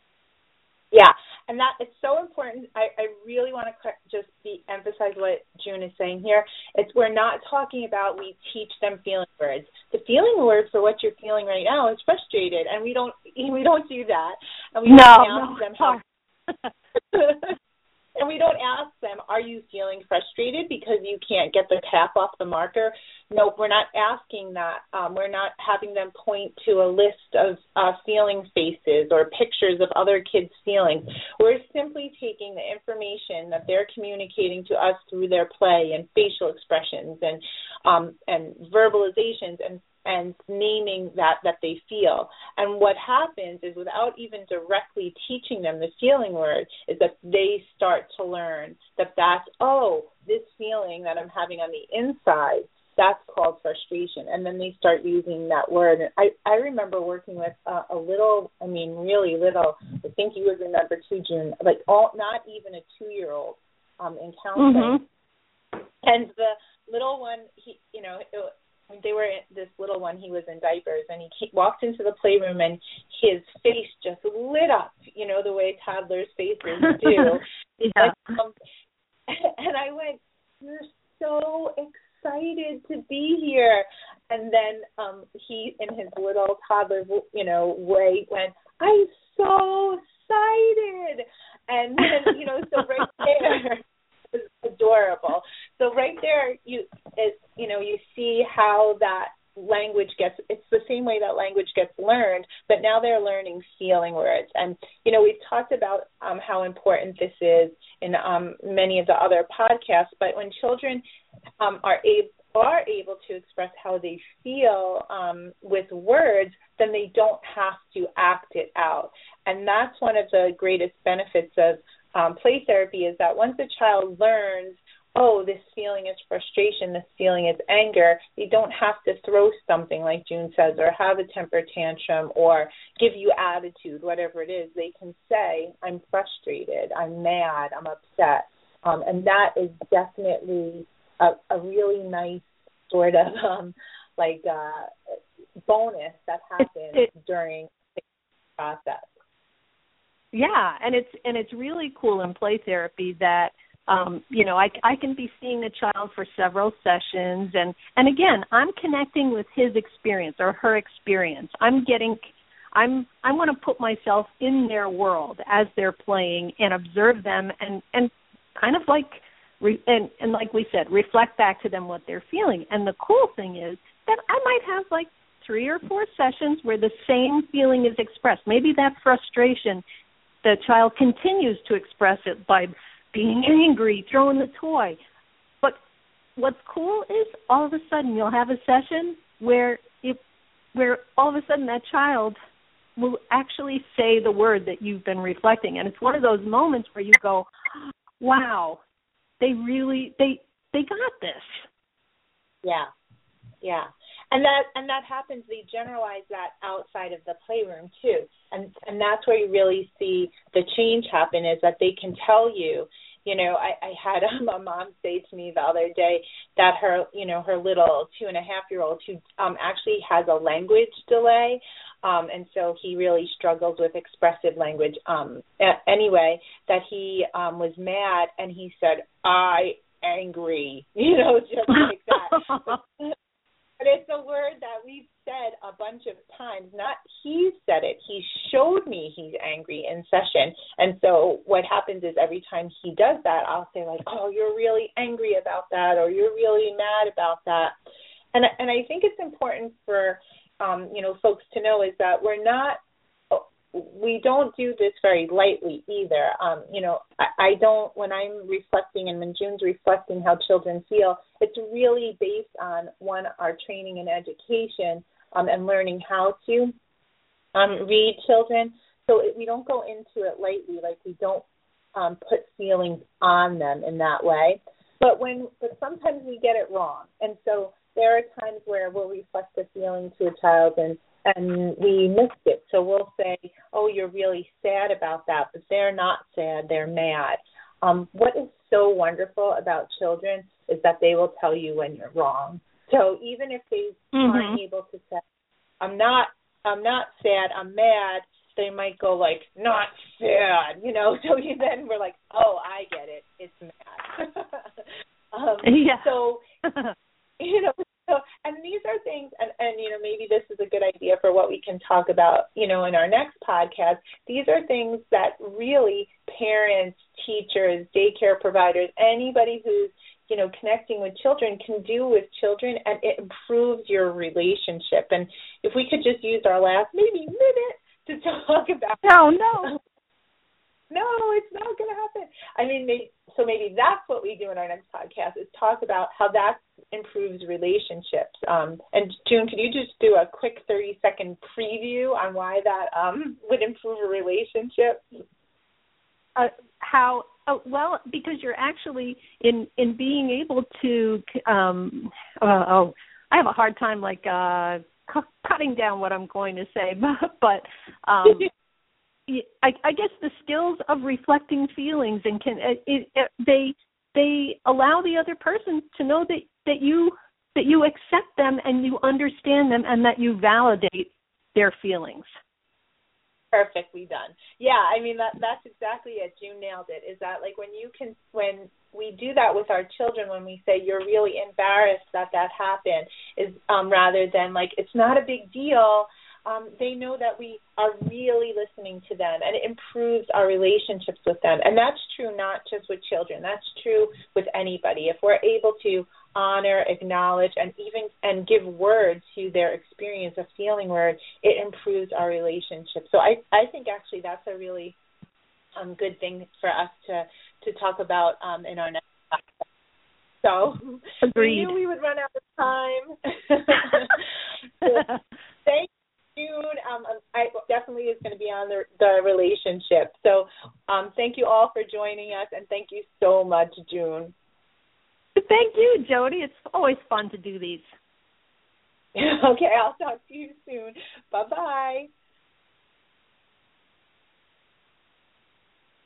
Yeah, and that it's so important. I, I really want to just be emphasize what June is saying here. It's we're not talking about we teach them feeling words. The feeling word for what you're feeling right now is frustrated, and we don't we don't do that. And we no, don't no, them how. and we don't ask them, "Are you feeling frustrated because you can't get the cap off the marker?" Nope, we're not asking that. Um, we're not having them point to a list of uh, feeling faces or pictures of other kids' feelings. We're simply taking the information that they're communicating to us through their play and facial expressions and um, and verbalizations and and naming that that they feel. And what happens is without even directly teaching them the feeling word is that they start to learn that that's oh, this feeling that I'm having on the inside that's called frustration and then they start using that word and i i remember working with uh, a little i mean really little i think you would remember too june like all not even a two year old um in counseling mm-hmm. and the little one he you know it, they were this little one he was in diapers and he walked into the playroom and his face just lit up you know the way toddlers faces do yeah. and, um, and i went you're so excited to be here!" And then um he in his little toddler you know way went i'm so excited and then you know so right there is adorable so right there you it you know you see how that language gets it's the same way that language gets learned but now they're learning feeling words and you know we've talked about um, how important this is in um, many of the other podcasts but when children um, are able are able to express how they feel um, with words, then they don't have to act it out. And that's one of the greatest benefits of um, play therapy is that once a child learns oh, this feeling is frustration, this feeling is anger, they don't have to throw something like June says, or have a temper tantrum, or give you attitude, whatever it is. They can say, I'm frustrated, I'm mad, I'm upset. Um, and that is definitely a, a really nice sort of um, like uh, bonus that happens it, it, during the process. Yeah, and it's and it's really cool in play therapy that um you know i i can be seeing a child for several sessions and and again i'm connecting with his experience or her experience. I'm getting i'm i want to put myself in their world as they're playing and observe them and and kind of like re, and and like we said reflect back to them what they're feeling. And the cool thing is that i might have like three or four sessions where the same feeling is expressed. Maybe that frustration the child continues to express it by being angry, throwing the toy. But what's cool is all of a sudden you'll have a session where if where all of a sudden that child will actually say the word that you've been reflecting. And it's one of those moments where you go wow they really they they got this. Yeah. Yeah and that and that happens. They generalize that outside of the playroom too. And and that's where you really see the change happen is that they can tell you you know i i had um, a mom say to me the other day that her you know her little two and a half year old who um actually has a language delay um and so he really struggles with expressive language um a- anyway that he um was mad and he said i angry you know just like that but it's a word that we've said a bunch of times. Not he said it. He showed me he's angry in session. And so what happens is every time he does that, I'll say like, "Oh, you're really angry about that," or "You're really mad about that." And and I think it's important for um, you know folks to know is that we're not we don't do this very lightly either. Um, you know, I, I don't when I'm reflecting and when June's reflecting how children feel, it's really based on one our training and education um, and learning how to um, read children. So it, we don't go into it lightly, like we don't um, put feelings on them in that way. But when, but sometimes we get it wrong, and so there are times where we'll reflect the feeling to a child and and we missed it. So we'll say, "Oh, you're really sad about that," but they're not sad; they're mad. Um, what is so wonderful about children is that they will tell you when you're wrong. So even if they mm-hmm. aren't able to say, "I'm not, I'm not sad, I'm mad," they might go like, "Not sad," you know. So you then we're like, "Oh, I get it. It's mad." um, yeah. So you know, so, and these are things, and, and you know, maybe this is a good idea for what we can talk about, you know, in our next podcast. These are things that really parents, teachers, daycare providers, anybody who's you know connecting with children can do with children and it improves your relationship and if we could just use our last maybe minute to talk about no no no, it's not going to happen. I mean, maybe, so maybe that's what we do in our next podcast is talk about how that improves relationships. Um, and June, could you just do a quick thirty second preview on why that um, would improve a relationship? Uh, how oh, well because you're actually in in being able to um uh, oh I have a hard time like uh cu- cutting down what I'm going to say but but um I, I guess the skills of reflecting feelings and can it, it, they they allow the other person to know that that you that you accept them and you understand them and that you validate their feelings. perfectly done. Yeah, I mean that that's exactly it. June nailed it. Is that like when you can when we do that with our children when we say you're really embarrassed that that happened is um rather than like it's not a big deal um, they know that we are really listening to them and it improves our relationships with them. And that's true not just with children, that's true with anybody. If we're able to honor, acknowledge, and even and give words to their experience of feeling words, it improves our relationship. So I, I think actually that's a really um, good thing for us to, to talk about um, in our next podcast. So Agreed. we knew we would run out of time. so, thank June um, I definitely is going to be on the, the relationship. So um, thank you all for joining us, and thank you so much, June. Thank you, Jody. It's always fun to do these. okay, I'll talk to you soon. Bye bye.